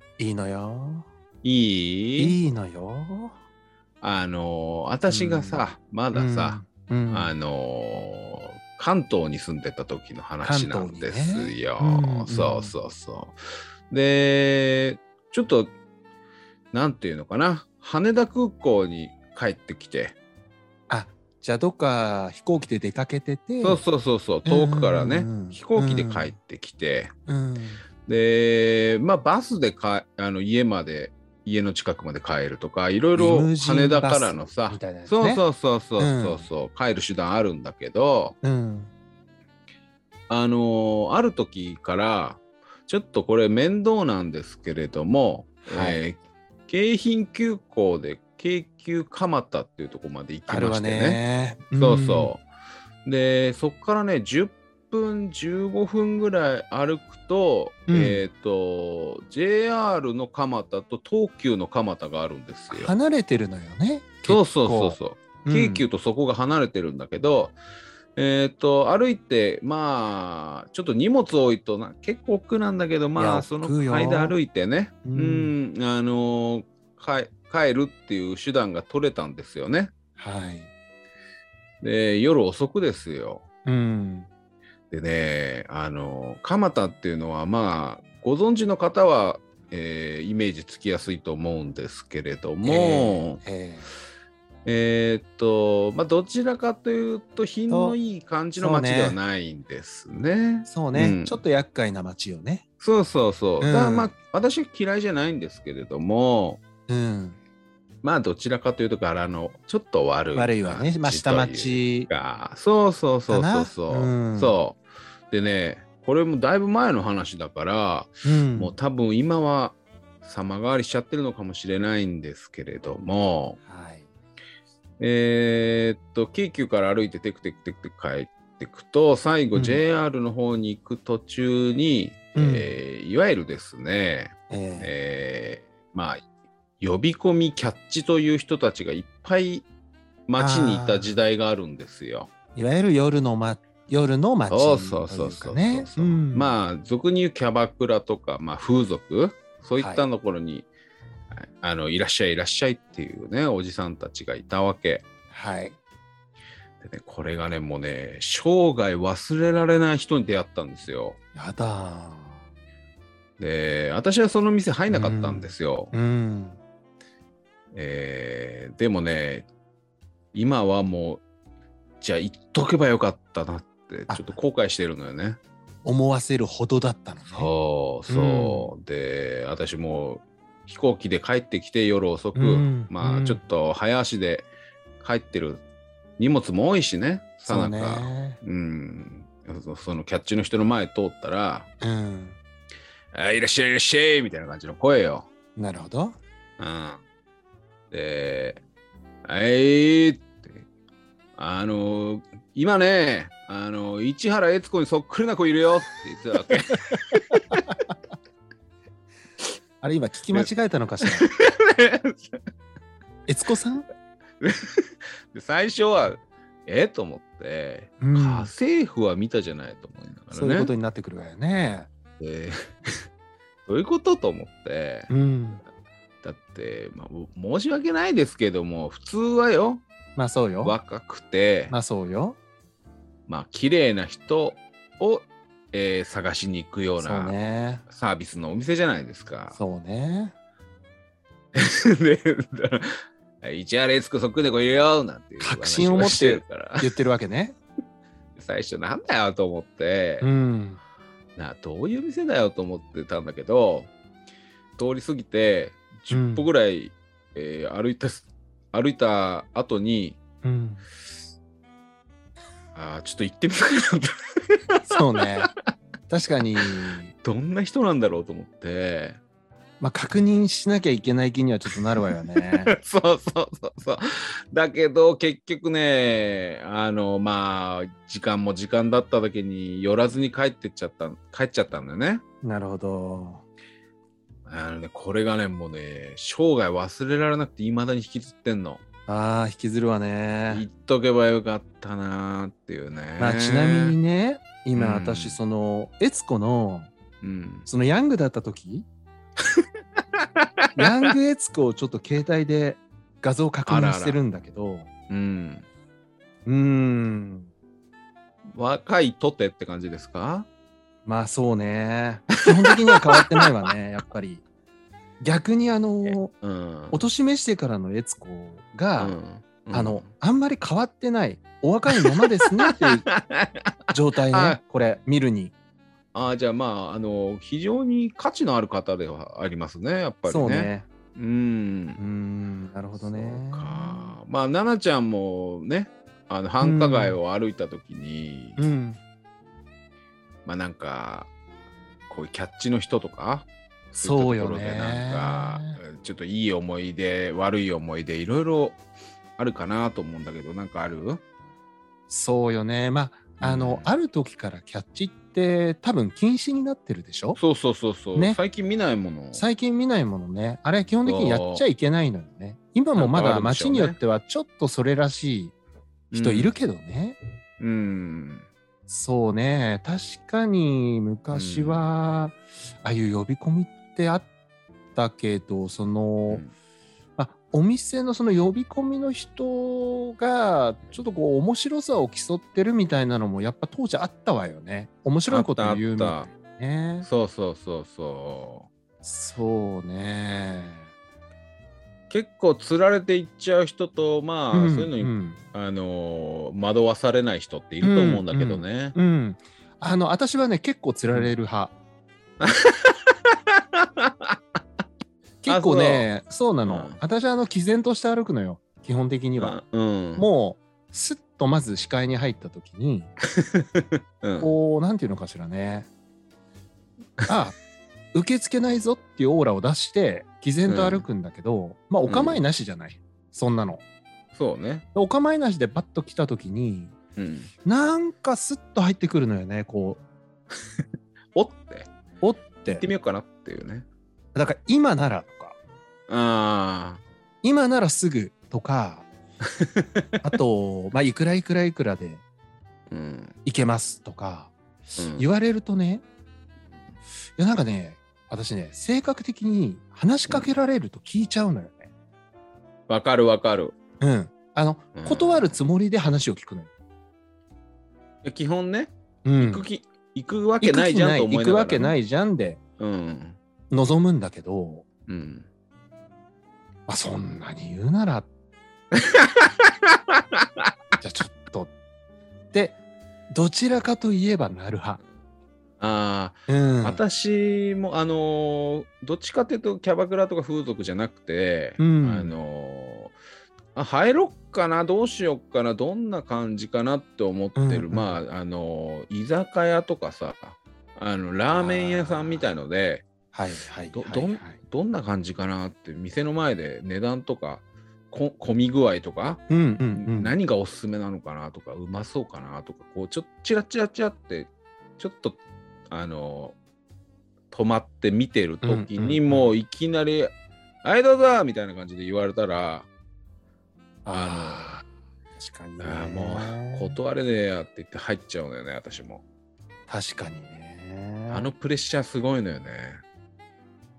いいのよ。いいいいのよ。あのー、私がさ、まださ、うん、うんあのー、関東に住んでた時の話なんですよ。関東にねうんうんそうそうそう。で、ちょっと、なんていうのかな、羽田空港に帰ってきて、あじゃあどっか飛行機で出かけてて。そうそうそうそう、遠くからね、うんうんうん飛行機で帰ってきて、うん。で、まあ、バスでかあの家まで、家の近くまで帰るとか、いろいろリムジン羽田からのさ、みたいなやつそうね。う。そうそうそうそうそう、帰る手段あるんだけど、ん。あのーある時からちょっとこれ面倒なんですけれども、はいえー京浜急行で京急蒲田っていうところまで行きまあるしわてねね。そうそうでそっからね10分15分ぐらい歩くと、うんえっ、と JR の蒲田と東急の蒲田があるんですうんよ。離れてるのよね。そうそうそうそう。うん京急とそこが離れてるんだけど、えっ、と歩いてまあちょっと荷物多いとな結構奥なんだけどいまあやその億劫よ間歩いてねううんん、あのー帰帰るっていう手段が取れたんですよねはい。で夜遅くですようん。でねあのー蒲田っていうのはまあご存知の方は、えーイメージつきやすいと思うんですけれども、ええーっと、まあ、どちらかというと、品のいい感じのそう街ねではないんですねえ。そうね、うんちょっと厄介な街よね。そうそうそう。うんだからまあ、私は嫌いじゃないんですけれども、うん。まあ、どちらかというと、柄のちょっと悪い感じ悪いわね。まあ、下町という。か。そうそうそうそうそう。かなうんそう。でね、これもだいぶ前の話だから、うんもう多分今は様変わりしちゃってるのかもしれないんですけれども、はい。えーっと、京急から歩いてテクテクテクテク帰ってくと、最後うん JR の方に行く途中に、うんえーいわゆるですね、ええーまあ、呼び込みキャッチという人たちがいっぱい街にいた時代があるんですよ。えいわゆる夜の、ま、夜の街といそううか、ね。そうそうそうそう。うん、あ、まあ、俗に言うキャバクラとか、まあ、風俗、そういったところに、あのいらっしゃいいらっしゃいっていうね、おじさんたちがいたわけ。はい。でね、これがね、もうね、生涯忘れられない人に出会ったんですよ。やだー。で、私はその店入んなかったんですよ。うん。えーでもね、今はもう、じゃあ行っとけばよかったなって、あちょっと後悔してるのよね。思わせるほどだったのね。そうそう。で、私もう飛行機で帰ってきて夜遅く、うんまうあんちょっと早足で帰ってる荷物も多いしね、さそなうね。か。うん、そそのキャッチの人の前通ったらうん。 「あいらっしゃいいらっしゃい」みたいな感じの声よ。なるほど。うん、で「はい」ってあの今ねあの市原悦子にそっくりな子いるよ」って言ってたわけ。あれ今聞き間違えたのかしら。 悦子さん？で最初は「えと思って「う家ん政婦は見たじゃない」と思いながらね。そういうことになってくるわよね。 でどういうことと思って。うん。だって、まあ、お申し訳ないですけども普通はよまあそうよ。若くてまあそうよ。まあ綺麗な人を、えー探しに行くようそうなね。サービスのお店じゃないですか。そうね。 でだから市原悦子そっくりでこいるよなんていう話確信を持ってをしてるから言ってるわけ ね。最初なんだよと思って、うん。などういう店だよと思ってたんだけど通り過ぎて10歩ぐらい、えー歩いた歩いた後にうん。あーちょっと行ってみた いなとそうね。確かに、どんな人なんだろうと思って。まあ確認しなきゃいけない気にはちょっとなるわよね。 そうそうそうそう。だけど結局ね、あのまあ時間も時間だっただけに寄らずに帰ってっちゃった帰っちゃったんだよね。 なるほど。あのねこれがねもうね生涯忘れられなくて未だに引きずってんの。ああ、引きずるわ言ね。っとけばよかったなーっていうね。まあちなみにね、今、うん私、その、悦子の、うん。そのヤングだった 時ヤング悦子をちょっと携帯で画像確認してるんだけど、うん。うーん、若いとてって感じですかまあそうね。基本的には変わってないわね、やっぱり。逆にあの、うん。おとしめしてからの悦子が、うんあの、、あんまり変わってない、お若いままですねっ ていう状態はいね、これ、見るに。ああ、じゃあまあ、あの、非常に価値のある方ではありますね、やっぱりね。そう。ね。うんうー。ん、なるほどねそう。かまあ奈々ちゃんもねあの繁華街を歩いた時に、うん、まあなんかこういうキャッチの人とかそういったよところでね。なんかちょっといい思い出悪い思い出いろいろあるかなと思うんだけどなんかあるそうよね。まあ、あの、うんある時からキャッチって多分禁止になってるでしょそうそうそうそう、ね最近見ないもの最近見ないものね。あれ、基本的にやっちゃいけないのよね。今もまなんかあるだんでしょ街うねによってはちょっとそれらしい人いるけどね。うん、うんそうね。確かに昔は、ああいう呼び込みってあったけど、その、まあ、お店のその呼び込みの人がちょっとこう面白さを競ってるみたいなのもやっぱ当時あったわよね面白いことを言あうみったあたっいなねそうそうそうそそうねう結構つられていっちゃう人とまあ、うんそういうのに、うんあのー惑わされない人っていると思うんだけどね、うんあの私はね結構釣られ る派結構ねそうなの、うん私はあの毅然として歩くのよ基本的には、うん、もうすっとまず視界に入った時にうん、こう、なんていうのかしらね。あ、受け付けないぞっていうオーラを出して、毅然と歩くんだけど、まあ、お構いなしじゃない。そんなの。そうね。お構いなしでパッと来た時に、うん。なんかスッと入ってくるのよね、こおって、う、おっ行ってて。みようかなっていうね。だから、今ならとか、あ今ならすぐと か、あと、まあ、いくらいくらいくらであ、うん。行けますとか、うん言われるとね、いやなんかね、私ね、性格的に話しかけられると聞いちゃうのよね。わかるわかる。うん。あの、うん断るつもりで話を聞くのよ。基本ね、う行ん。くき、行くわけないじゃんと思行いなくがら、。わけないいじゃんでうん。望むんだけど、うん。まあ、そんなに言うな ら、じゃあちょっと。で、どちらかといえばなる派。ああ、うん。私も、あのーどっちかっていうと、キャバクラとか風俗じゃなくて、うんあのーあ入ろっかなどうしよっかなどんな感じかなって思ってる、うんうんまああのー居酒屋とかさあのラーメン屋さんみたいのではいはいどはい、どはんい。どんな感じかなって店の前で値段とかこ混み具合とか、うんうんうん。何がおすすめなのかなとかうまそうかなとかこうちょっとチラチラチラってちょっとあの止まって見てる時にうんうんうんもういきなり「はいどうぞ!」みたいな感じで言われたらあー確かにね、ああもう断れねえやって言って入っちゃうんだよね私も確かにね。あのプレッシャーすごいのよね